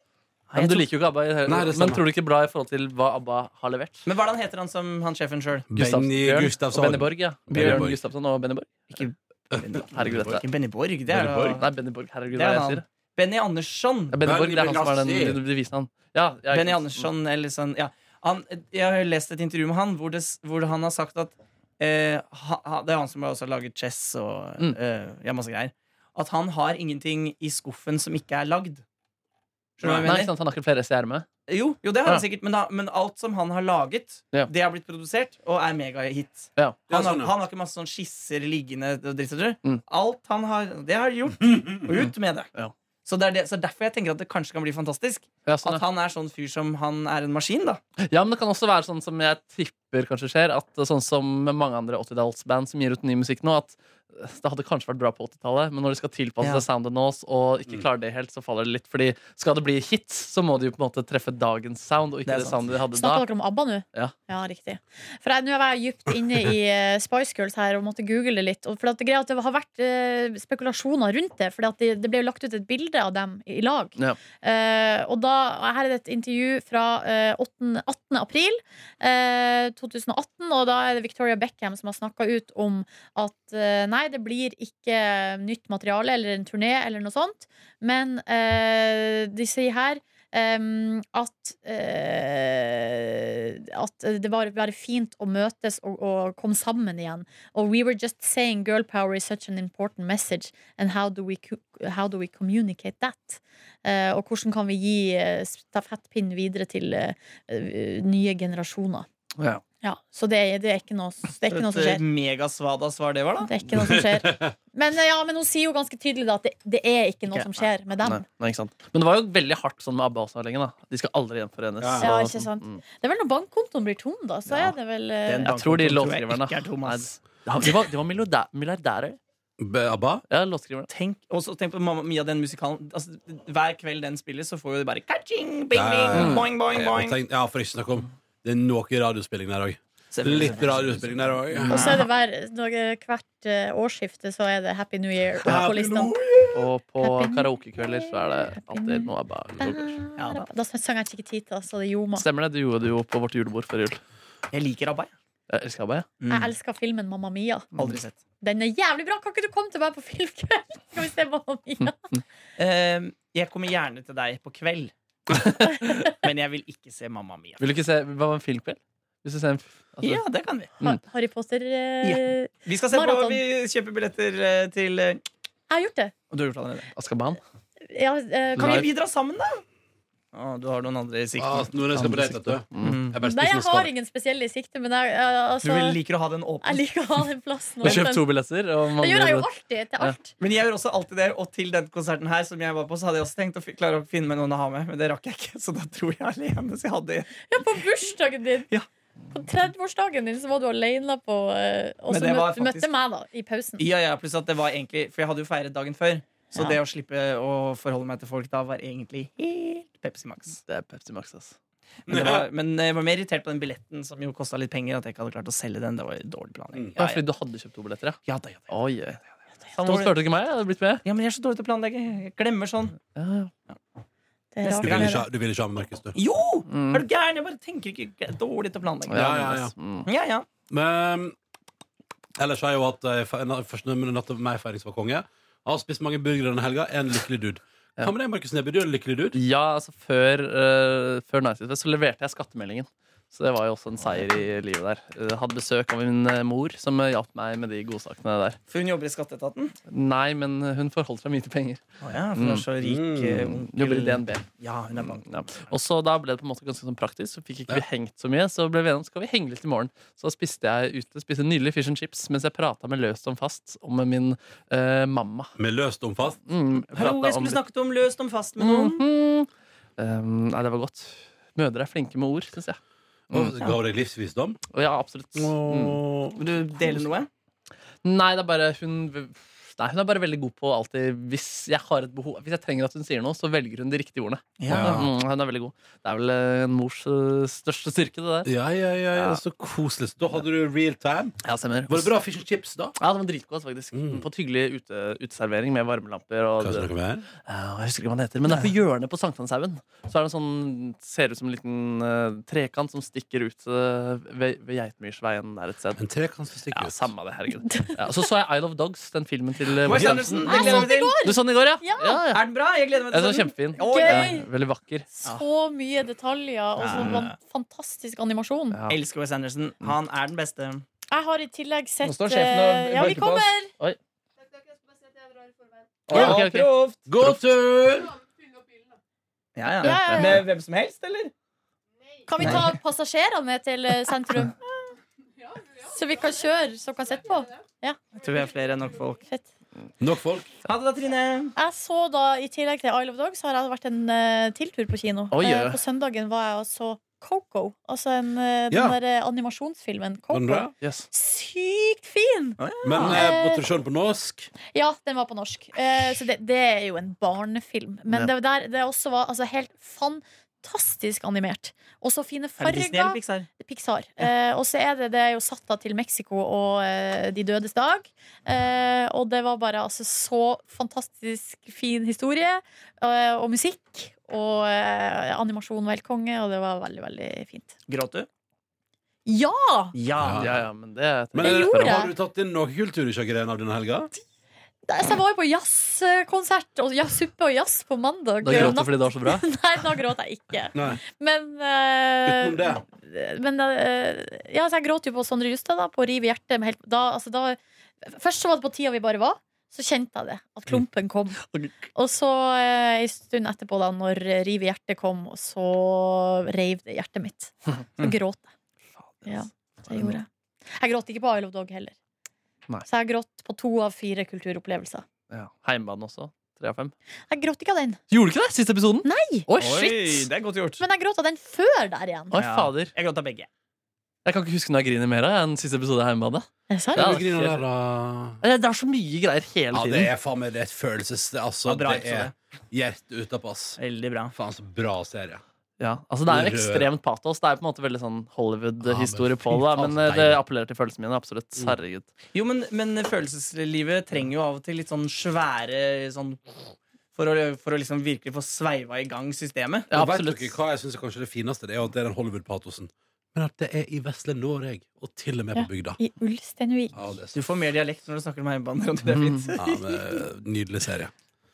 Men du liker jo ikke ABBA, i det hele- Nei, det stemmer. men tror du ikke bra i forhold til hva ABBA har levert? Men hva er det han heter, han som han sjefen sjøl? Gustav- Benny Bjørn Gustavsson. Og Benny Borg, ja. Benny Bjørn Borg. Gustavsson og Benny Borg. Ikke Herregud, dette er- Benny Borg. Det er Benny Borg. da- Nei, Benny Borg. Herregud, Det er hva jeg han. sier. Benny Andersson. Ja, Benny Borg, det er han som er Benny den devisen. Ja, ja, ikke Benny sant. Andersson eller sånn ja. han, Jeg har lest et intervju med han hvor, det, s- hvor han har sagt at eh, ha, ha- Det er han som har også laget chess og Mm. eh, ja, masse greier. At han har ingenting i skuffen som ikke er lagd. Nei, Skjønner du hva jeg ikke mener? sant, han har ikke flere S i ermet. Jo, jo, det har han Ja. sikkert, men, da, men alt som han har laget, Ja. det har blitt produsert og er megahit. Ja. Ja, Han, har- sånn, ja. han har ikke masse sånn skisser liggende og dritt og dritt. Mm. Alt han har Det har gjort. Og ut med det. Ja. Så det er det, så derfor jeg tenker at det kanskje kan bli fantastisk. Ja, sånn, ja. At han er sånn fyr som han er en maskin, da. Ja, men det kan også være sånn som jeg tipper kanskje skjer, at sånn som med mange andre 80-tallsband som gir ut ny musikk nå, at det hadde kanskje vært bra på 80-tallet, men når de skal tilpasse Ja. seg soundet nå og Mm. ikke klarer det helt, så faller det litt. Fordi skal det bli hits, så må de jo på en måte treffe dagens sound, og Det er ikke det, sant. soundet de hadde da. Snakker dere om ABBA nå? Ja. riktig. For jeg- Nå var jeg dypt inne i eh, Spice Girls her og måtte google det litt. Og for at det, er greit at det har vært eh, spekulasjoner rundt det, for det, det ble jo lagt ut et bilde av dem i lag. Ja. Eh, og da, Her er det et intervju fra eh, 8, 18. april eh, 2018, og da er det Victoria Beckham som har snakka ut om at eh, nei, det blir ikke nytt materiale eller en turné eller noe sånt, men eh, de sier her Ehm, at eh, at eh, det var bare fint å møtes og, og komme sammen igjen. Og we were just saying girl power is such an important message, and how do we, co- how do we communicate that? Eh, og hvordan kan vi gi eh, stafettpinnen videre til eh, eh, nye generasjoner? Ja. Ja, så det, er- det, er ikke noe, det er ikke noe som skjer. Et megasvada svar det var, da. Det er ikke noe som skjer. Men, eh, ja, men hun sier jo ganske tydelig da, at det, det er ikke noe Ikke- som skjer med dem. Nei, nei, ikke sant. Men det var jo veldig hardt sånn med ABBA også lenge. da De skal aldri gjenforenes. Ja. og Ja, ikke sånn. sant. Mm. Det er vel når bankkontoen blir tom, da. Så Ja. er det vel Den eh, Jeg tror de bankkontoen tror jeg låtskriverne ikke er tom, ass. Nei, De var, de var milliardæ- milliardærer. B- Abba? Ja, låtskriverne. Tenk, og så tenk på Mamma Mia, den musikalen. Altså, hver kveld den spilles, så får jo det bare ka-ching, bing, Ja, bing, ja. boing, boing, Ja, og boing. tenk- ja, for ikke å snakke om Det er noe radiospilling der òg. Selvfølgelig. Litt radiospilling der òg. Og så er Mm. det hver, når- hvert eh, årsskifte så er det Happy New Year oppe på lista. Og på Happy karaokekvelder så er det Happy alltid noe ABBA. Ja, da. Ah, Da, da sang jeg Chiquitita, så det gjorde meg. Stemmer det? Du gjorde det jo på vårt julebord før jul. Jeg liker ABBA, jeg. Mm. Jeg elsker ABBA, jeg. Jeg elsker filmen Mamma Mia. Aldri sett. Den er jævlig bra! Kan ikke du komme til meg på filmkveld? Skal vi se Mamma Mia? Eh, jeg kommer gjerne til deg på kveld. Men jeg vil ikke se Mamma Mia. Vil du ikke se Hva var en filmkveld? Hvis du ser en f- altså, Ja, det kan vi. Ha- Harry Potter eh, Ja. Vi skal se Maraton. på, vi kjøper billetter eh, til eh, Jeg har gjort det. Du har gjort det allerede. Azkaban? Ja, eh, Kan kan vi, ikke vi dra sammen, da? Å, du har noen andre i sikte. Nordnes Ah, skal på date, vet du. Mm. Jeg bare nei, spiser jeg med har skall. ingen spesielle i sikte, men jeg, eh, Du altså, vil- liker å ha den jeg åpen. liker å ha den plassen. Du har åpen. kjøpt to billetter? Og Det gjør jeg jo mange- alltid til alt. Men jeg gjør også alltid det, og til den konserten her som jeg var på, så hadde jeg også tenkt å fi- klare å finne meg noen å ha med, men det rakk jeg ikke, så da dro jeg alene. Så jeg hadde Ja, på bursdagen din. Ja. På 30-årsdagen din så var du alene på eh, Og Men så det var møtte, du møtte faktisk- meg, da, i pausen. Ja, ja, pluss at det var egentlig For jeg hadde jo feiret dagen før, så Ja. det å slippe å forholde meg til folk da var egentlig helt Pepsi Max. Det er Pepsi Max, ass. Men, det var, men jeg var mer irritert på den billetten som jo kosta litt penger. At jeg ikke hadde klart å selge den. Det var dårlig planlegging. Ja, Ja, ja. Fordi du hadde kjøpt to billetter, ja? Ja, da, ja, da. Oi, oi. Faen, Hvorfor spurte du ikke meg? Jeg hadde blitt med. ja, men jeg er så dårlig til å planlegge. Jeg glemmer sånn. Ja, ja. Det er Neste Du rart. vil med ikke det. ha- du vil ikke ha med Markus, du. Jo! Er du gæren? Jeg bare tenker ikke jeg er dårlig til å planlegge. Mm. Ja, Ja, Ja, ja, ja. Mm. ja. Men ellers har jeg jo hatt eh, fe- na- første natt av meg-feiring som var konge. Jeg har spist mange burgere denne helga. En lykkelig dude. Ja. Hva med deg, Markus Neby? Du er en lykkelig dude. ja altså før, uh, før Nice Guys Fest så leverte jeg skattemeldingen. Så det var jo også en seier i livet der. Eh, hadde besøk av min eh, mor, som eh, hjalp meg med de godsakene der. For hun jobber i Skatteetaten. Nei, men eh, hun forholdt seg mye til penger. Å ja, for hun er så rik eh, onkel. Mm. Jobber i DNB. Ja, hun er bank. Ja. Og så da ble det på en måte ganske sånn praktisk. Så fikk ikke vi hengt så mye. Så ble vi enige om skal vi henge litt i morgen. Så spiste jeg ute, spiste nydelig fish and chips mens jeg prata med løst om fast om min eh, mamma. Med løst om fast. Mm, Hallo, pratet jeg om skulle litt- snakket om løst om fast med noen. Mhm. Um, nei, det var godt. Mødre er flinke med ord, syns jeg. Og ga hun deg livsvisdom. Og ja, absolutt. Mm. Vil du dele noe? Nei, det er bare hun Nei, hun er bare veldig god på alltid Hvis jeg har et behov Hvis jeg trenger at hun sier noe, så velger hun de riktige ordene. Ja. Mm, hun er veldig god. Det er vel eh, en mors eh, største styrke, det der. Ja, ja, ja, ja. Ja. Så koselig. Så Da hadde du real time. Ja, stemmer. Var det bra fish and chips da? Ja, det var dritgodt, faktisk. Mm. På et hyggelig ute, uteservering med varmelamper. Og, Kanskje noe mer? Ja, jeg husker ikke hva den heter, men det er på hjørnet på Sankthanshaugen. Så er det en sånn, ser ut som en liten eh, trekant som stikker ut eh, ved, ved Geitmyrsveien der et sted. En trekant som stikker Ja, ut. samme det, herregud. Ja, og så så jeg Isle of Dogs, den filmen til eh, Wes Wes Anderson. Anderson, Jeg jeg gleder meg til. Du så den i går, ja? Ja. ja. Er den bra? Jeg gleder meg Jeg til så den. den kjempefin. Å, Gøy. Ja, jeg veldig vakker. Så mye detaljer, og så Ja. van- fantastisk animasjon. Ja. Elsker Wes Anderson. Mm. Han er den beste. Jeg har i tillegg sett Nå står sjefen og eh, Ja, vi banker på oss. kommer! Ja, ok, ok. proft. God tur! Ja, ja. Ja, ja, ja. Med hvem som helst, eller? Kan vi ta passasjerene med til eh, sentrum? Så vi kan kjøre, så kan sitte på. Jeg tror vi er flere enn nok folk. Fett. Nok folk. Ha det da, Trine. Jeg så da, I tillegg til Isle of Dogs har jeg vært en eh, tiltur på kino. Oi, Eh, ja. på søndagen var jeg og så Coco. Altså en, eh, den Ja. der eh, animasjonsfilmen Var den bra? Coco. Yes. Sykt fin! Men eh, måtte du se den på norsk? Ja, den var på norsk. Eh, så det, det er jo en barnefilm. Men det, var der, det også var altså, helt fantastisk animert. Og så fine Er det Disney eller farger. Pixar? Pixar. Eh, og så er det, det er jo satt da til Mexico og eh, De dødes dag. Eh, og det var bare altså, så fantastisk fin historie. eh, og musikk. Og eh, animasjon var helt konge, og det var veldig, veldig fint. Gråt du? Ja! Ja. Ja, ja, men det Men Jeg eh, gjorde har det. du tatt inn noe kultur i sjakkeren av denne helga? Da- Så jeg var jo på jazzkonsert og jazz, suppe og jazz på mandag. Da gråt du natt. fordi det var så bra? Nei, da gråt jeg ikke. Nei. Men eh, Utenom det. men da, eh, ja, så jeg gråt jo på Sondre Justad, da, på riv i hjertet. med helt- Da, altså, da, først så var det på tida vi bare var. Så kjente jeg det, at klumpen kom. Mm. Og så eh, en stund etterpå, da når eh, riv i hjertet kom, og så reiv det hjertet mitt. Så gråt jeg. Ja, altså. det gjorde jeg. Jeg gråt ikke på I Love Dog heller. Nei. Så jeg gråt på to av fire kulturopplevelser. Heimbane også. Tre av fem. Jeg gråt ikke av den, Gjorde du ikke det? Siste episoden? Nei. Oi, Oi, shit! det er godt gjort. men jeg gråt av den før der igjen. Oi, Ja. fader. Jeg gråt av begge. Jeg kan ikke huske når jeg griner mer av enn siste episode av Heimbane. Er det sant? Ja, Ja, det er griner helt- der, da. Eh, Det er så mye greier hele Ja, det tiden. er faen meg det er et følelses... det- Altså, Ja, bra det er hjertet utapå, ass. Veldig bra. Faen, så bra serie. Ja, altså Det er jo Rød. ekstremt patos. Det er på en måte veldig sånn Ja, Hollywood-historie men fy på det. faen, Men så eh, det deilig. appellerer til følelsene mine. Absolutt. Herregud. Jo, men, men følelseslivet trenger jo av og til litt sånn svære sånn For å, for å liksom virkelig få sveiva i gang systemet. Ja, Og vet absolutt. dere hva jeg synes er kanskje det fineste? Det er jo at det er den Hollywood-patosen. Men at det er i vesle Norge, og til og med Ja. på bygda. I Ulsteinvik. Ja, det er Du så får mer dialekt når du snakker om heimebaner. og det er fint. ja, men, Nydelig serie.